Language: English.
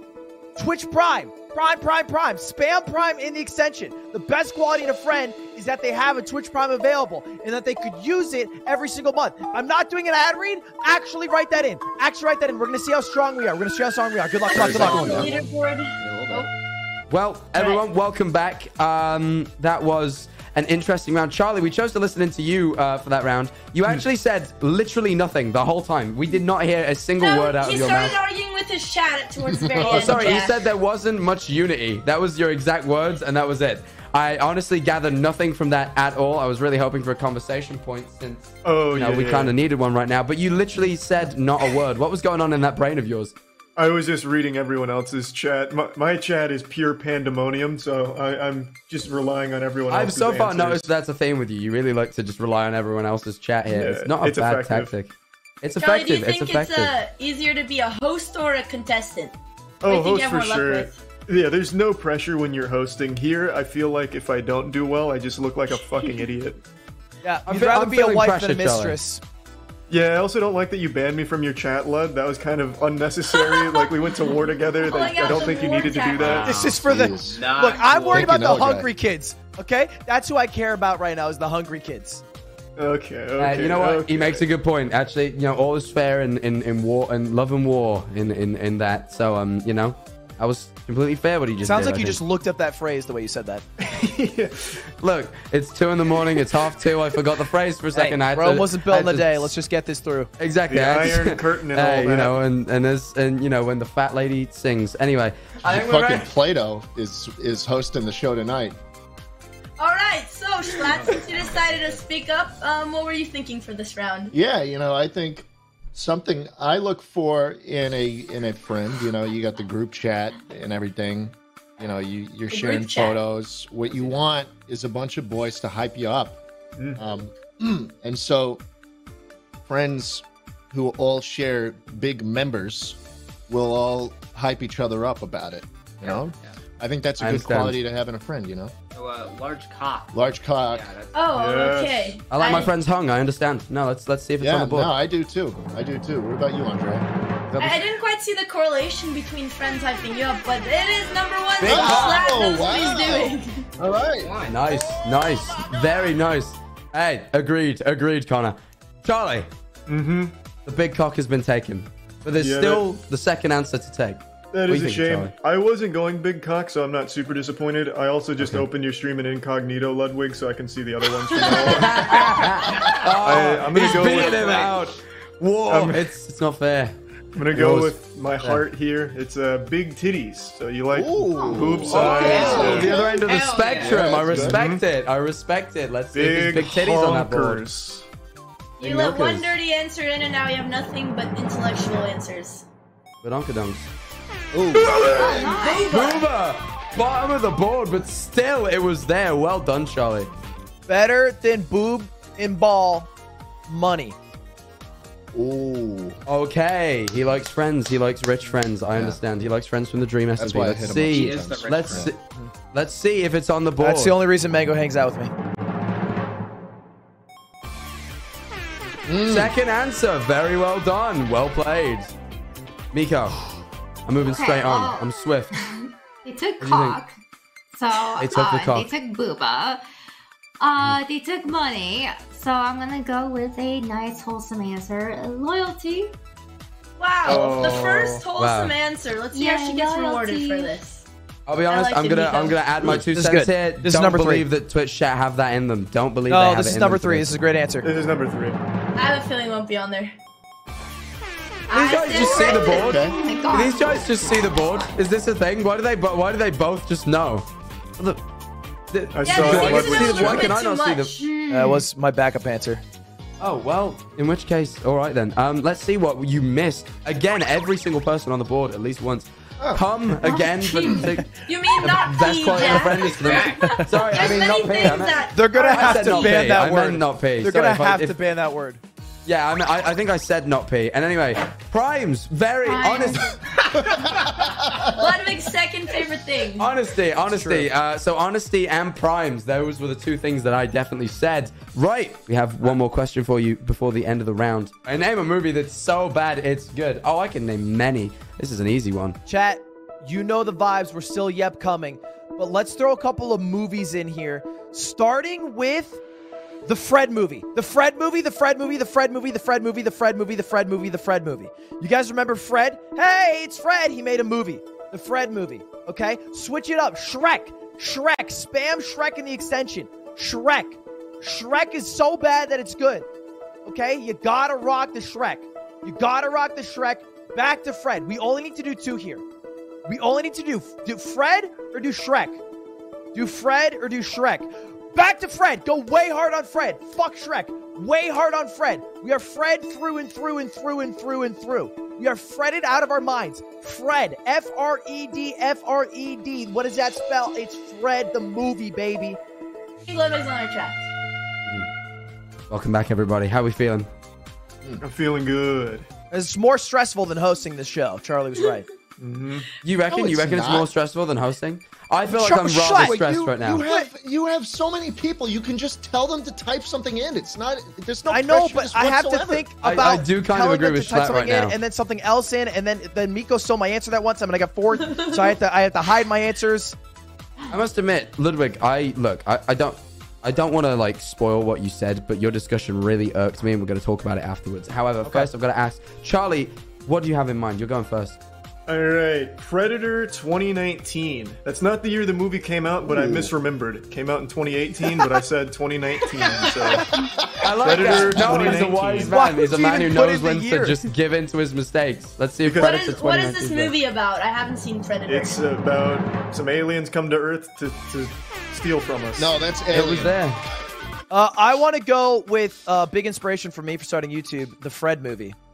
Twitch Prime. Prime, Prime, Prime. Spam Prime in the extension. The best quality in a friend is that they have a Twitch Prime available and that they could use it every single month. I'm not doing an ad read. Actually, write that in. Actually, write that in. We're going to see how strong we are. We're going to see how strong we are. Good luck, good luck, good luck. Leaderboard. A little bit. Well, everyone, welcome back. Um, that was an interesting round. Charlie, we chose to listen in to you uh, for that round. You Hmm. actually said literally nothing the whole time. We did not hear a single No, word out of your mouth. He started mouth. arguing with his chat towards the very Oh, end. sorry, you Jack. said there wasn't much unity. That was your exact words, and that was it. I honestly gathered nothing from that at all. I was really hoping for a conversation point since Oh, you know, yeah. we yeah. kind of needed one right now. But you literally said not a word. What was going on in that brain of yours? I was just reading everyone else's chat. My, my chat is pure pandemonium, so I, I'm just relying on everyone I've else's so far answers. noticed that's a theme with you. You really like to just rely on everyone else's chat here. Yeah, it's not a it's bad effective. tactic. It's Charlie, do effective. you It's think effective. it's uh, easier to be a host or a contestant? Oh, you host for sure. with? Yeah, there's no pressure when you're hosting. Here, I feel like if I don't do well, I just look like a fucking idiot. Yeah, I'm you'd rather I'm be a wife pressure, than a Charlie. Mistress. Yeah, I also don't like that you banned me from your chat, Lud. That was kind of unnecessary. like we went to war together. Oh my Like, I don't think you war needed to do tactic. that. This is for the Jeez. Nah, look. I'm cool. worried about the know a guy. hungry kids. Okay, that's who I care about right now. Is the hungry kids. Okay, Uh, you know what? okay. He makes a good point. Actually, you know, all is fair in, in, in war and love and war in, in, in that. So, um, you know, I was completely fair what he just Sounds did, like I you think. just looked up that phrase the way you said that. Look, it's two in the morning. It's half two. I forgot the phrase for a Hey, second. I had Rome to- wasn't I built in a to- day. Let's just get this through. exactly. The I had to- Iron Curtain and Hey, all you that. know, and and as and you know when the fat lady sings. Anyway, I think we're Fucking ready. Plato is is hosting the show tonight. All right, so Schlatt, since you decided to speak up, um, what were you thinking for this round? Yeah, you know, I think something I look for in a in a friend. You know, you got the group chat and everything. You know, you you're The sharing group chat. photos. What you want is a bunch of boys to hype you up. Um, and so friends who all share big members will all hype each other up about it. You know, Yeah. I think that's a I good understand. quality to have in a friend. You know, So, uh, large cock. large cock. Yeah, Oh, Yes. okay. I like my friends hung. I understand. No, let's let's see if it's on Yeah, the board. no, I do too. I do too. What about you, Andre? I, I didn't quite see the correlation between friends hyping you up, but it is number one. Big so Slap Oh, knows what wow. he's doing. All right. Nice, nice, very nice. Hey, agreed, agreed, Connor. Charlie, Mm-hmm. the big cock has been taken, but there's Yeah, still the second answer to take. That What is do a shame. Charlie? I wasn't going big cock, so I'm not super disappointed. I also just Okay. opened your stream in incognito, Ludwig, so I can see the other ones from now on. I, am gonna He's go beating with, him out. Whoa, Um, it's it's not fair. I'm gonna go Yours. with my heart here. It's uh, big titties. So you like Ooh. boob size? Oh, uh, the other end of the Hell spectrum. yeah. I respect it. I respect it. Let's see if big, there's big titties on that board. You let one dirty answer in, and now you have nothing but intellectual answers. Badonkadonks. Ooh. Booba! Bottom of the board, but still it was there. Well done, Charlie. Better than boob and ball money. Ooh. Okay, he likes friends. He likes rich friends. I understand. He likes friends from the Dream That's SMP. Let's see. He is the rich Let's see. Let's see if it's on the board. That's the only reason Mango hangs out with me. Mm. Second answer. Very well done. Well played. Miko, I'm moving Okay, straight on. well- I'm swift. They took do you think? cock. So They took the uh, cock. they took booba. Uh, they took money. So I'm gonna go with a nice wholesome answer. Loyalty. Wow, the Oh, first wholesome wow. answer. Let's see Yeah, how she gets rewarded for this. I'll be honest. like I'm gonna. I'm gonna add my two This cents here. This Don't number three. believe that Twitch chat have that in them. Don't believe. they Oh, have this it is in number three. This is a great answer. This is number three. I have a feeling it won't be on there. These guys just see the board. Okay. Oh my Do god. These guys just see the board. Is this a thing? Why do they? Why do they both just know? Look. the- I Yeah, saw they I seem get to to see the- Why can I too not see the? much. Hmm. That was my backup answer. Oh well, in which case, all right then. Um, let's see what you missed. Again, every single person on the board at least once. Come again for the You mean not best pee, quality of Jack? friend them. Sorry, I mean not pay. I things meant, that They're gonna have to ban that word. meant not pay. They're gonna have to ban that word. Yeah, I, mean, I, I think I said not pee. And anyway, primes, very Primes. honest. Ludwig's second favorite thing. Honesty, honesty. Uh, so honesty and primes. Those were the two things that I definitely said. Right. We have one more question for you before the end of the round. I name a movie that's so bad it's good. Oh, I can name many. This is an easy one. Chat, you know the vibes. We're still yep coming. But let's throw a couple of movies in here, starting with the Fred movie. The Fred movie, the Fred movie, the Fred movie, the Fred movie, the Fred movie, the Fred movie, the Fred movie. You guys remember Fred? Hey, it's Fred. He made a movie. The Fred movie. Okay? Switch it up. Shrek. Shrek. Spam Shrek in the extension. Shrek. Shrek is so bad that it's good. Okay? You gotta rock the Shrek. You gotta rock the Shrek. Back to Fred. We only need to do two here. We only need to do do Fred or do Shrek. Do Fred or do Shrek. Back to Fred. Go way hard on Fred. Fuck Shrek. Way hard on Fred. We are Fred through and through and through and through and through. We are fretted out of our minds. Fred. F R E D F R E D. What does that spell? It's Fred the movie, baby. Ludwig's on our chat. Welcome back, everybody. How are we feeling? Hmm. I'm feeling good. It's more stressful than hosting this show. Charlie was right. Mm-hmm. You reckon? No, you it's reckon it's more stressful than hosting? I feel like Shut- I'm rather shut- Wait, stressed you, right now. You have you have so many people. You can just tell them to type something in. It's not. There's no. I know, but I have to whatsoever. think I- I do kind of telling agree with to type Schlatt something right in now. and then something else in, and then then Miko stole my answer that one time, and I got four, so I have to I have to hide my answers. I must admit, Ludwig, I look, I, I don't, I don't want to like spoil what you said, but your discussion really irked me, and we're going to talk about it afterwards. However, first I've got to ask Charlie, what do you have in mind? You're going first. All right, Predator 2019. That's not the year the movie came out, but I misremembered. It came out in 2018, but I said 2019. So I like Predator that. No, he's a 2019. wise Why man. He's a man who knows in the when to just give in to his mistakes. Let's see if Because- What Predator is what is this 2019 's movie about? I haven't seen Predator. it's about some aliens come to Earth to, to steal from us. No, that's It was there. Uh, I want to go with uh, big inspiration for me for starting YouTube, the Fred movie.